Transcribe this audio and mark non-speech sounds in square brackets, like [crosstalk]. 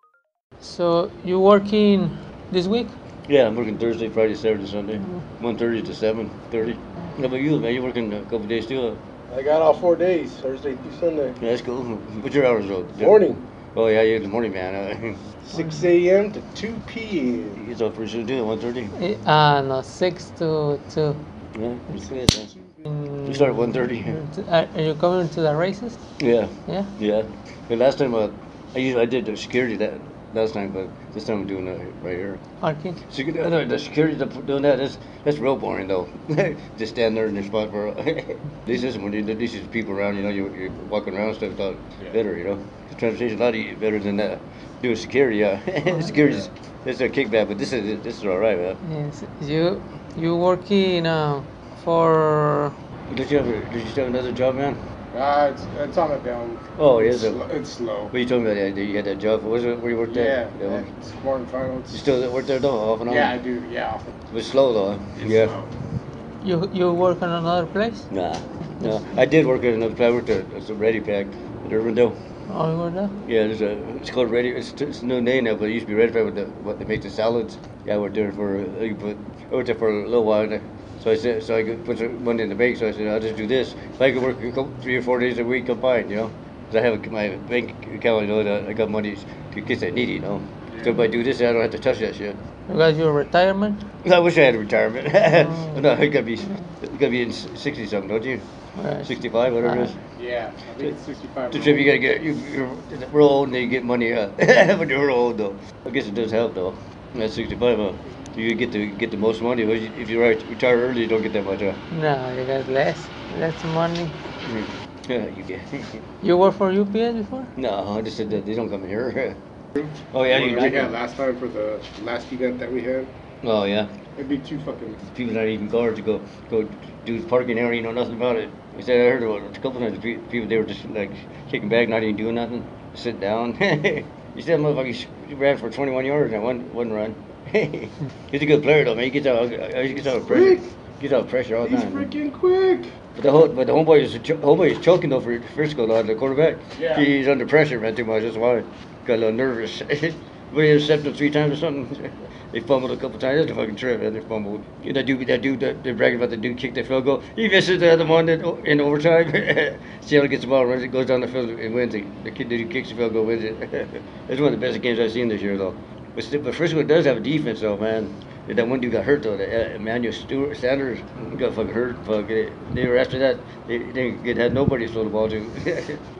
So you working this week? Yeah, I'm working Thursday, Friday, Saturday, Sunday, one thirty to seven thirty. How about you, man? You working a couple days too? huh? I got all four days, Thursday through Sunday. Yeah, that's cool. What's your hours though? Morning, Oh yeah, you're in the morning man. [laughs] 6 a.m. to 2 p.m. He's up pretty soon too, one thirty. Eh, Uh, no, six to two. Yeah, it's good. huh? We start at one thirty. uh, Are, are you coming to the races? Yeah, Yeah. yeah. The last time uh, I used, I did the security that last time, but this time I'm doing that right here. Parking. Security, uh, the security the- doing that is that's real boring though. [laughs] Just stand there in your spot for. [laughs] this is when you, this is people around. You know, you you're walking around and stuff. It's a lot better. You know, transportation a lot e- better than that. Doing security, yeah. [laughs] security, is that's a kickback, but this is this is all right, man. Yes. You you working uh, for? Did you have did you have another job, man? Ah, it's, it's on the down. Oh, it is It's, a- sl- it's slow. What you told me about that, that you had that job. What was it where you worked Yeah, at? That yeah one? it's foreign finals. You still work there though, off and on? Yeah, I do. Yeah, often. It was slow though. It's slow. You you work on another place? Nah. No. I did work at another place. I worked at at a ready pack at Urbandale. Or you were there? Yeah, there's a, it's called ready. It's, it's no name now, but it used to be ready pack with the, what they make the salads. Yeah, I worked there for, uh, but I worked there for a little while. and I- So I said, so I could put some money in the bank. So I said, I'll just do this. So I could work a couple, three or four days a week combined, you know. 'Cause I have a, my bank account, you know, that I got money in case I need it, you know. So if I do this, I don't have to touch that shit. [laughs] You got your retirement? I wish I had a retirement. [laughs] Oh. no, you gotta be, you gotta be in sixty something, don't you? Right. Sixty-five, whatever it is. Yeah, I think it's 65. To trip, you gotta get. You, you're, we're old, and you get money. Uh, [laughs] when you're old, though, I guess it does help, though. That's sixty-five. Huh? You get to get the most money. But if you ret- retire early, you don't get that much. Huh? No, you got less less money. Yeah, [laughs] Mm-hmm. you get. You work for UPS before? no, I just said that they don't come here. [laughs] oh yeah, you What I got did. last time for the last event that we had, Oh yeah. it'd be too fucking. people not even guards to go go do the parking area, you know nothing about it. I said I heard about it a couple times. pe- People they were just like kicking back, not even doing nothing, sit down. [laughs] he said, "Motherfucker, sh- he ran for 21 yards in one one run." [laughs] He's a good player though, man. He gets out, he gets out of pressure. Gets out of pressure all the He's time. man. freaking quick. But the whole, but the homeboy is ch- homeboy is choking though for Frisco, though, the quarterback. Yeah. He's under pressure, man, too much. That's why got a little nervous. [laughs] but he intercepted him three times or something. [laughs] they fumbled a couple times. That's a fucking trip, man. They fumbled. You know, that dude, that dude, that, they're bragging about the dude kicked the field goal. He misses the other one in, in overtime. [laughs] Seattle gets the ball, runs it, goes down the field, and wins it. The kid that who kicks the field goal wins it. [laughs] That's one of the best games I've seen this year, though. But, still, but Frisco does have a defense, though, man. That one dude got hurt, though. The, uh, Emmanuel Stewart Sanders got fucking hurt. Fuck it. They were after that. They, they didn't had nobody to throw the ball to. [laughs]